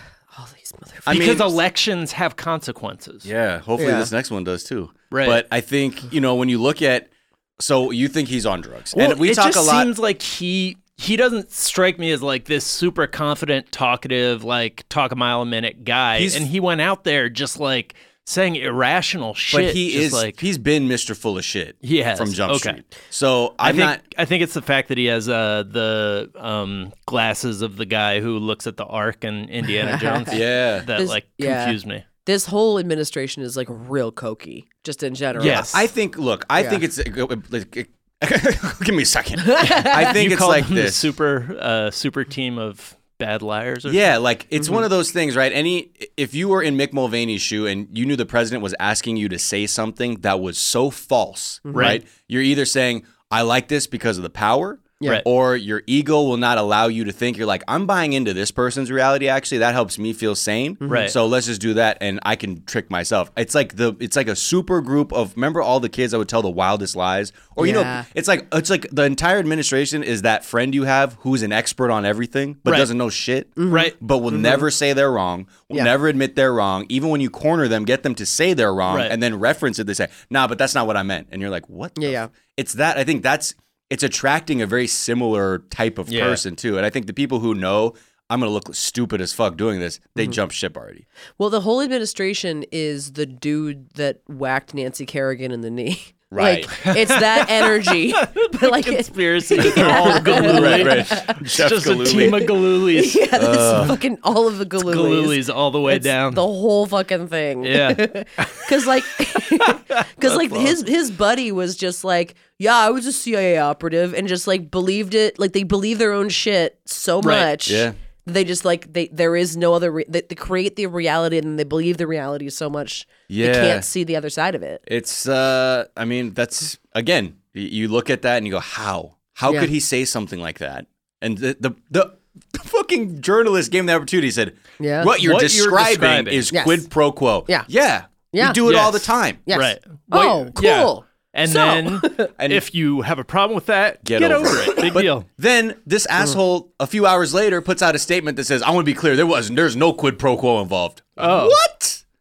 All these motherfuckers. I mean- because elections have consequences. Yeah, hopefully Yeah. this next one does too. Right. But I think you know when you look at, so you think he's on drugs, Well, and we it talk just a lot. seems like he he doesn't strike me as like this super confident, talkative, like talk a mile a minute guy. He's- and he went out there just like saying irrational shit. but he just is like he's been Mr. Full of shit. He has, from Jump okay. Street. So I I'm think not. I think it's the fact that he has uh, the um, glasses of the guy who looks at the Ark in Indiana Jones. Yeah. that This- like yeah. confused me. this whole administration is like real cokey, just in general. Yes, I think. Look, I think it's. Like, give me a second. I think you it's called like him the this. super uh, super team of bad liars. Or Yeah, like it's one of those things, right? Any if you were in Mick Mulvaney's shoe and you knew the president was asking you to say something that was so false, right? You're either saying I like this because of the power, Right. or your ego will not allow you to think you're like I'm buying into this person's reality. Actually, that helps me feel sane. Right. So let's just do that, and I can trick myself. It's like the it's like a super group of remember all the kids that would tell the wildest lies, or you know, Yeah. it's like it's like the entire administration is that friend you have who's an expert on everything but Right. doesn't know shit Right. but will never say they're wrong, will Mm-hmm. Yeah. never admit they're wrong. Even when you corner them, get them to say they're wrong Right. and then reference it. They say, nah, but that's not what I meant. And you're like, what? the Yeah, yeah. f-" It's that. I think that's, it's attracting a very similar type of Yeah. person too. And I think the people who know, I'm going to look stupid as fuck doing this, Mm-hmm. they jump ship already. Well, the whole administration is the dude that whacked Nancy Kerrigan in the knee. Right. Like, it's that energy. but like, it- conspiracy is all galooly. right. It's Jeff just Galooly. a team of galoolies. yeah, that's fucking all of the galoolies. Galoolies all the way It's down. The whole fucking thing. yeah. Cause like, cause like his his buddy was just like, yeah, I was a CIA operative, and just like believed it. Like they believe their own shit so Right. much. Yeah. They just like they there is no other. Re- they, they create the reality and they believe the reality so much. Yeah. They can't see the other side of it. It's, uh, I mean, that's, again, y- you look at that and you go, how? How Yeah. could he say something like that? And the, the, the, the fucking journalist gave him the opportunity. He said, Yeah. what you're, What you're describing, describing. is Yes. quid pro quo. Yeah. Yeah. Yeah. We do it all the Yes. time. Yes. Right. Oh, Wait, yeah. cool. And So- then And if you have a problem with that, Get get, over over, it. Big deal. then this Mm-hmm. asshole, a few hours later, puts out a statement that says, I want to be clear, there wasn't, there's no quid pro quo involved. Oh. What?